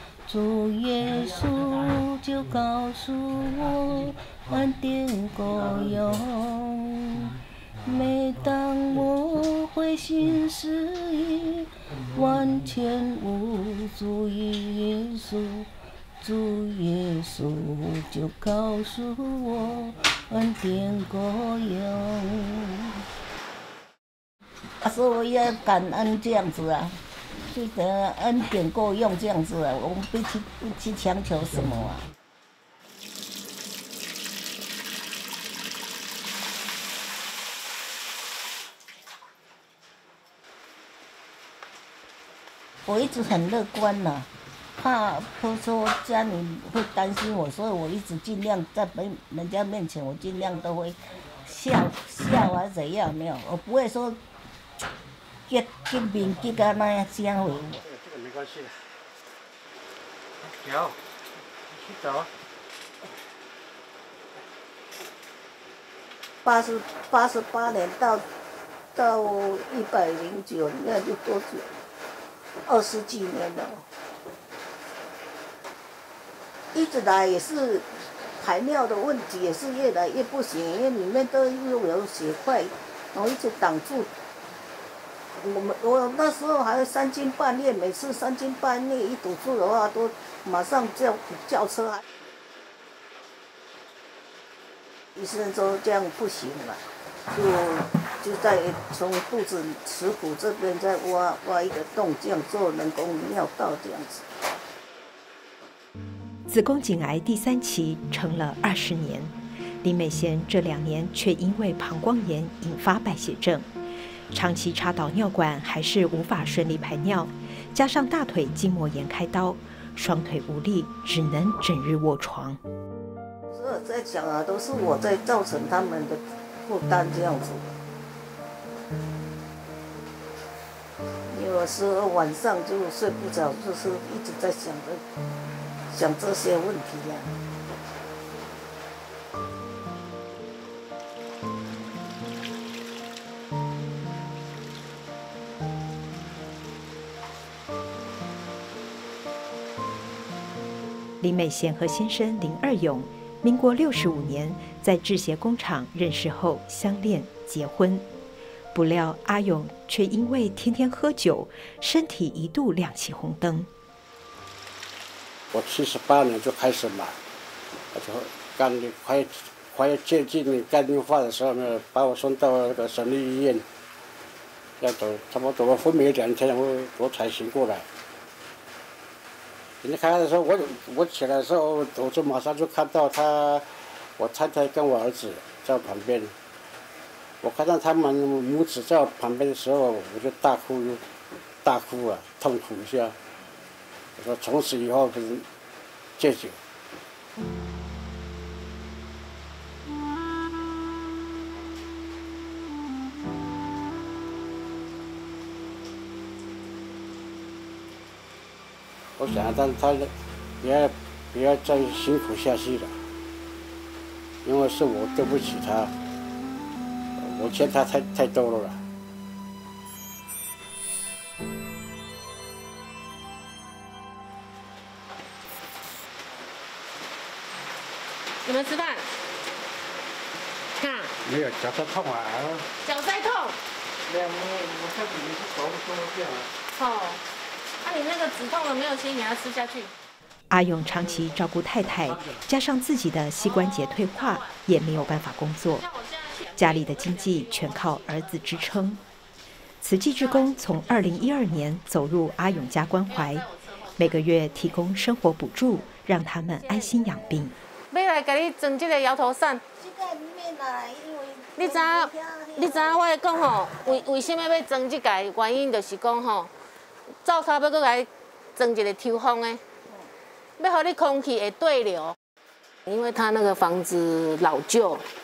主耶稣就告诉我恩典够用。每当我灰心失意、完全无助于耶稣。主耶稣就告诉我，恩典够用。啊，所以要感恩这样子啊，记得恩典够用这样子啊，我们不去不去强求什么啊。我一直很乐观呐。怕不说家里会担心我，所以我一直尽量在人人家面前，我尽量都会笑笑啊怎样没有，我不会说结结面结个那样这样回。这个没关系的，走，去走。八十八十八年到到一百零九，那就多久？二十几年了。一直来也是排尿的问题，也是越来越不行，因为里面都又有血块，然后一直挡住。我们我那时候还三更半夜，每次三更半夜一堵住的话，都马上叫叫车。医生说这样不行了，就就在从肚子耻骨这边再挖挖一个洞，这样做人工尿道这样子。子宫颈癌第三期撑了二十年，林美贤这两年却因为膀胱炎引发败血症，长期插导尿管还是无法顺利排尿，加上大腿筋膜炎开刀，双腿无力，只能整日卧床。所以在讲啊，都是我在造成他们的负担这样子。有时候晚上就睡不着，就是一直在想着。讲这些问题呀。林美贤和先生林二勇，民国六十五年在制鞋工厂认识后相恋结婚，不料阿勇却因为天天喝酒，身体一度亮起红灯。我七十八年就开始买，我就肝快快要接近肝硬化的时候呢，把我送到那个省立医院，要走差不多昏迷两天，我我才醒过来。人家开的时候，我我起来的时候，我就马上就看到他，我太太跟我儿子在旁边，我看到他们母子在旁边的时候，我就大哭，大哭啊，痛苦一下。我说从此以后是戒酒。我想让他不要不要再辛苦下去了，因为是我对不起他，我欠他太太多了。们吃饭？看。没有，脚在痛啊。脚在痛。没有，我我看你是头痛这样。哦，那你那个止痛的没有先给他吃下去。阿勇长期照顾太太，加上自己的膝关节退化，也没有办法工作，家里的经济全靠儿子支撑。慈济志工从二零一二年走入阿勇家关怀，每个月提供生活补助，让他们安心养病。要来给你装这个摇头扇。你知影？你知影？我来讲吼，为为什么要装这个？原因就是讲吼，灶卡要搁来装一个抽风的，要互你空气会对流。因为他那个房子老旧，